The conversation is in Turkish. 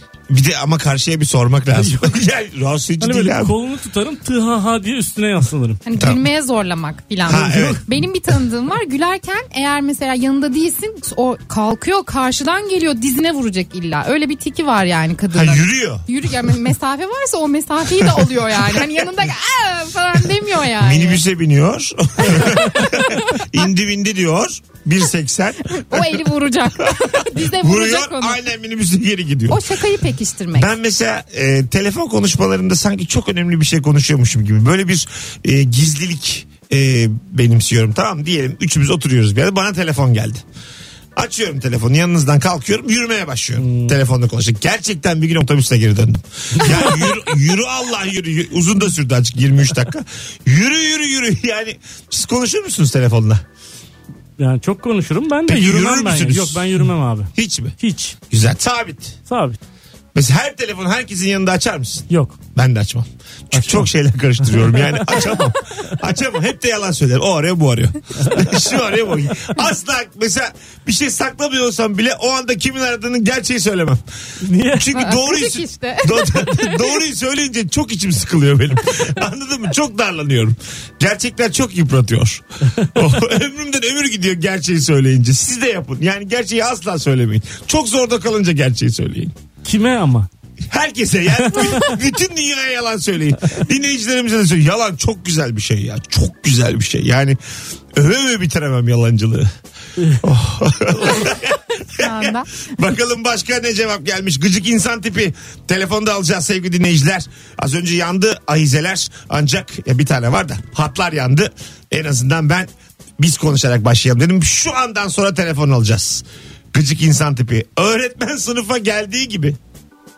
Bir de ama karşıya bir sormak lazım. yani rahatsız edici Hani değil böyle abi. kolunu tutarım tıha ha diye üstüne yaslanırım. Hani Tamam. gülmeye zorlamak filan. Ha, evet. Benim bir tanıdığım var. Gülerken eğer mesela yanında değilsin o kalkıyor karşıdan geliyor dizine vuracak illa. Öyle bir tiki var yani Ha, kadının. yürüyor. Yürü yani mesafe varsa o mesafeyi de alıyor yani. Hani yanında "Aa!" falan demiyor yani. Minibüse biniyor. indi bindi diyor. 1.80 O eli vuracak. Dize vuruyor vuracak onu. aynen minibüse geri gidiyor. O şakayı pekiştirmek. Ben mesela e, telefon konuşmalarında sanki çok önemli bir şey konuşuyormuşum gibi. Böyle bir e, gizlilik e, benimsiyorum tamam diyelim üçümüz oturuyoruz bir yerde bana telefon geldi. Açıyorum telefonu yanınızdan kalkıyorum yürümeye başlıyorum. Telefonda konuştuk. Gerçekten bir gün otobüsle geri döndüm. Ya yürü, yürü Allah yürü, yürü. Uzun da sürdü açık 23 dakika. Yürü yürü yürü yani siz konuşur musunuz telefonla? Yani çok konuşurum ben de Peki yürümem yürür ben. yani. müsünüz? Yok ben yürümem abi. Hiç mi? Hiç. Güzel sabit. Sabit. Mesela her telefon herkesin yanında açar mısın? Yok. Ben de açmam. Çünkü çok şeyler karıştırıyorum yani açamam. Açamam hep de yalan söyler. O arıyor bu arıyor. Şu arıyor bu arıyor. Asla mesela bir şey saklamıyorsam bile o anda kimin aradığının gerçeği söylemem. Niye? Çünkü Aa, doğruyu, küçük işte. Do- doğruyu söyleyince çok içim sıkılıyor benim. Anladın mı? Çok darlanıyorum. Gerçekler çok yıpratıyor. O, ömrümden ömür gidiyor gerçeği söyleyince. Siz de yapın. Yani gerçeği asla söylemeyin. Çok zorda kalınca gerçeği söyleyin. Kime ama? Herkese yani bütün dünyaya yalan söyleyin. Dinleyicilerimize de söyleyin. Yalan çok güzel bir şey ya. Çok güzel bir şey. Yani öve öve bitiremem yalancılığı. şu anda. Bakalım başka ne cevap gelmiş. Gıcık insan tipi. Telefonda alacağız sevgili dinleyiciler. Az önce yandı ahizeler. Ancak ya bir tane var da hatlar yandı. En azından ben biz konuşarak başlayalım dedim. Şu andan sonra telefon alacağız. Gıcık insan tipi. Öğretmen sınıfa geldiği gibi